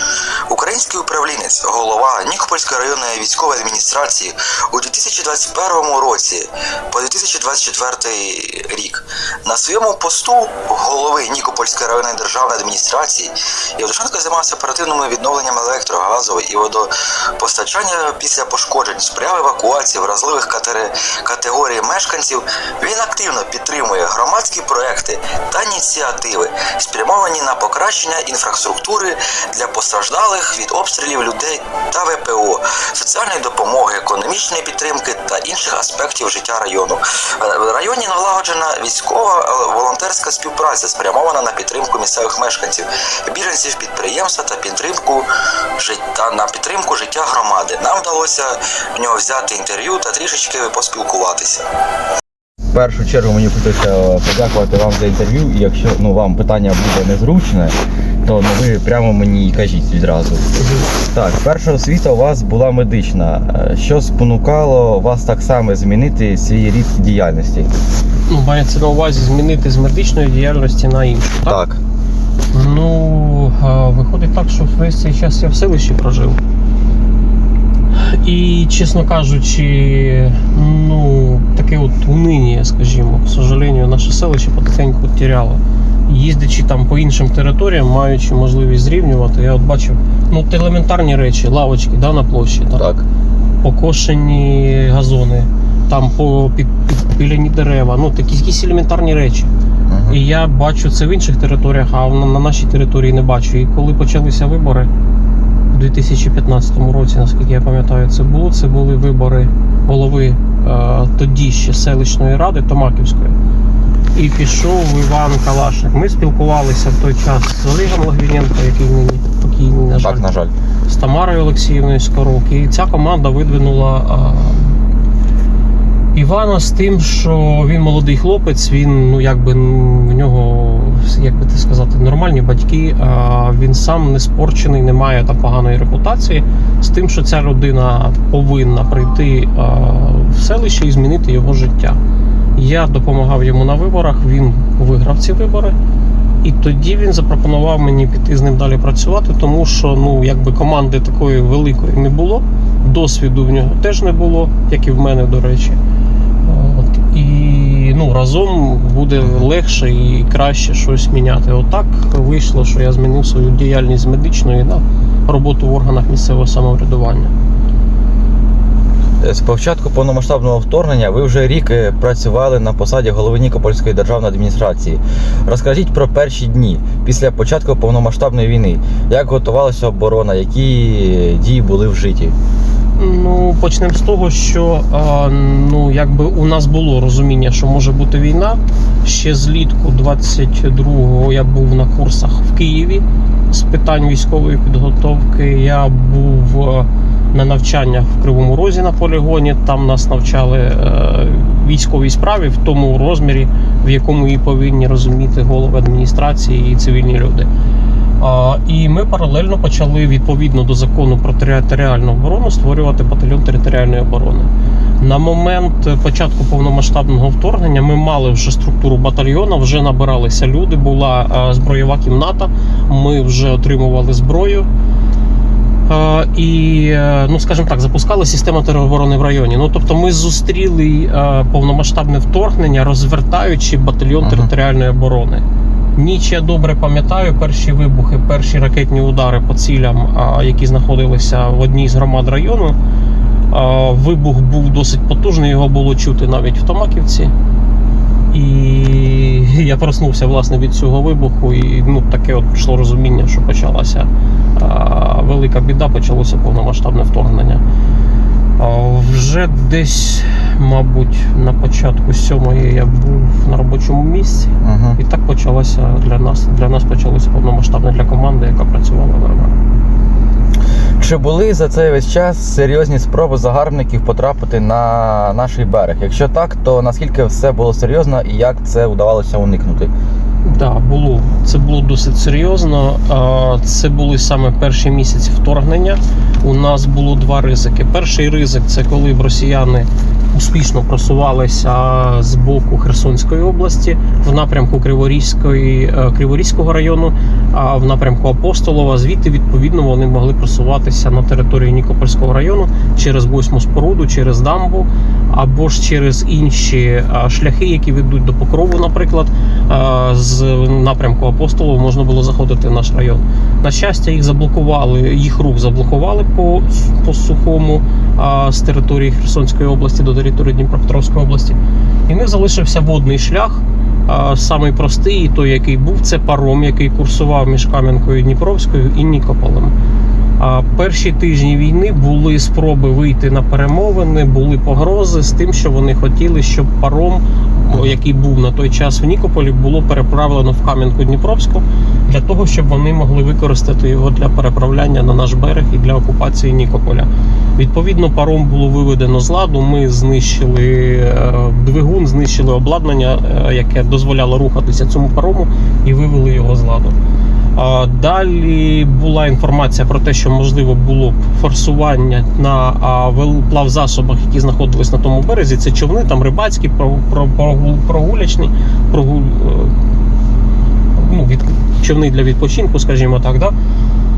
Український управлінець, голова Нікопольської районної військової адміністрації у 2021 році по 2024 рік. На своєму посту голови Нікопольської районної державної адміністрації Євтушенко займався оперативними відновленням електро, газової і водопостачання після пошкоджень, сприяв евакуації вразливих категорій мешканців. Він активно підтримує громадські проекти та ініціативи, спрямовані на покращення інфраструктури для постраждалих від обстрілів людей та ВПО, соціальної допомоги, економічної підтримки та інших аспектів життя району. Е, В районі налагоджена військова е, волонтерська співпраця, спрямована на підтримку місцевих мешканців, біженців підприємства та підтримку життя на підтримку життя громади. Нам вдалося в нього взяти інтерв'ю та трішечки поспілкуватися. В першу чергу мені хочеться подякувати вам за інтерв'ю. І якщо ну, вам питання буде незручне, то ну, ви прямо мені кажіть відразу. Так, перша освіта у вас була медична. Е, Що спонукало вас так само змінити свій рід діяльності? Ну, мається на увазі змінити з медичної діяльності на іншу. Так? Так. Ну, виходить так, що весь цей час я в селищі прожив. І, чесно кажучи, ну, таке от униння, скажімо, к сожалению, наше селище потихеньку тіряло. Їздячи там по іншим територіям, маючи можливість зрівнювати, я от бачив ну, от елементарні речі, лавочки да, на площі, так? Так. покошені газони, там по під, підпилені дерева, ну такі якісь елементарні речі. Мгм. І я бачу це в інших територіях, а на, на нашій території не бачу. І коли почалися вибори у 2015 році, наскільки я пам'ятаю, це було. Це були вибори голови е, тоді ще селищної ради Томаківської. І пішов Іван Калашник. Ми спілкувалися в той час з Олегом Логвіненко, який нині покійний, на жаль Так, на жаль. з Тамарою Олексіївною Скорук. І ця команда видвинула а, Івана з тим, що він молодий хлопець, він, ну якби в нього, як би ти сказати, нормальні батьки, він сам не спорчений, не має там поганої репутації. З тим, що ця людина повинна прийти в селище і змінити його життя. Я допомагав йому на виборах, він виграв ці вибори. І тоді він запропонував мені піти з ним далі працювати, тому що ну якби команди такої великої не було, досвіду в нього теж не було, як і в мене, до речі. От, і ну, разом буде легше і краще щось міняти. Отак вийшло, що я змінив свою діяльність з медичної на роботу в органах місцевого самоврядування. З початку повномасштабного вторгнення ви вже рік е, працювали на посаді голови Нікопольської державної адміністрації. Розкажіть про перші дні після початку повномасштабної війни. Як готувалася оборона, які дії були вжиті? Ну, почнемо з того, що а, ну, якби у нас було розуміння, що може бути війна. Ще злітку 22-го я був на курсах в Києві з питань військової підготовки. Я був на навчаннях в Кривому Розі на полігоні. Там нас навчали е, військовій справі в тому розмірі, в якому її повинні розуміти голови адміністрації і цивільні люди. І ми паралельно почали відповідно до закону про територіальну оборону створювати батальйон територіальної оборони. На момент початку повномасштабного вторгнення ми мали вже структуру батальйону, вже набиралися люди, була а, зброєва кімната, ми вже отримували зброю. Е, І, е, ну скажімо так, запускали систему тероборони в районі. Ну тобто, ми зустріли е, повномасштабне вторгнення, розвертаючи батальйон Ага. територіальної оборони. Ніч я добре пам'ятаю перші вибухи, перші ракетні удари по цілям, які знаходилися в одній з громад району. Вибух був досить потужний, його було чути навіть в Томаківці. І я проснувся власне від цього вибуху, і ну таке от пішло розуміння, що почалася велика біда, почалося повномасштабне вторгнення. Вже десь, мабуть, на початку сьомої я був робочому місці. Угу. І так почалося для нас. Для нас почалося повномасштабне для команди, яка працювала нормально. Чи були за цей весь час серйозні спроби загарбників потрапити на наш берег? Якщо так, то наскільки все було серйозно і як це вдавалося уникнути? Так, було. Це було досить серйозно. Це були саме перші місяці вторгнення. У нас було два ризики. Перший ризик це коли б росіяни успішно просувалися з боку Херсонської області в напрямку Криворізької, е, Криворізького району, а в напрямку Апостолова. Звідти відповідно вони могли просуватися на територію Нікопольського району через восьму споруду, через дамбу або ж через інші е, шляхи, які ведуть до Покрову, наприклад, е, з напрямку Апостолу можна було заходити в наш район. На щастя, їх заблокували, їх рух заблокували по, по сухому а, з території Херсонської області до території Дніпропетровської області. І них залишився водний шлях. А, самий простий, і той, який був, це паром, який курсував між Кам'янкою Дніпровською і Нікополем. Перші тижні війни були спроби вийти на перемовини, були погрози з тим, що вони хотіли, щоб паром, який був на той час в Нікополі, було переправлено в Кам'янку Дніпровську для того, щоб вони могли використати його для переправляння на наш берег і для окупації Нікополя. Відповідно, паром було виведено з ладу. Ми знищили е, двигун, знищили обладнання, е, яке дозволяло рухатися цьому парому, і вивели його з ладу. Далі була інформація про те, що можливо було б форсування на плавзасобах, які знаходились на тому березі. Це човни, там рибацькі, про- про- прогул- прогулячні, прогул, е, ну, від, човни для відпочинку, скажімо так. Да?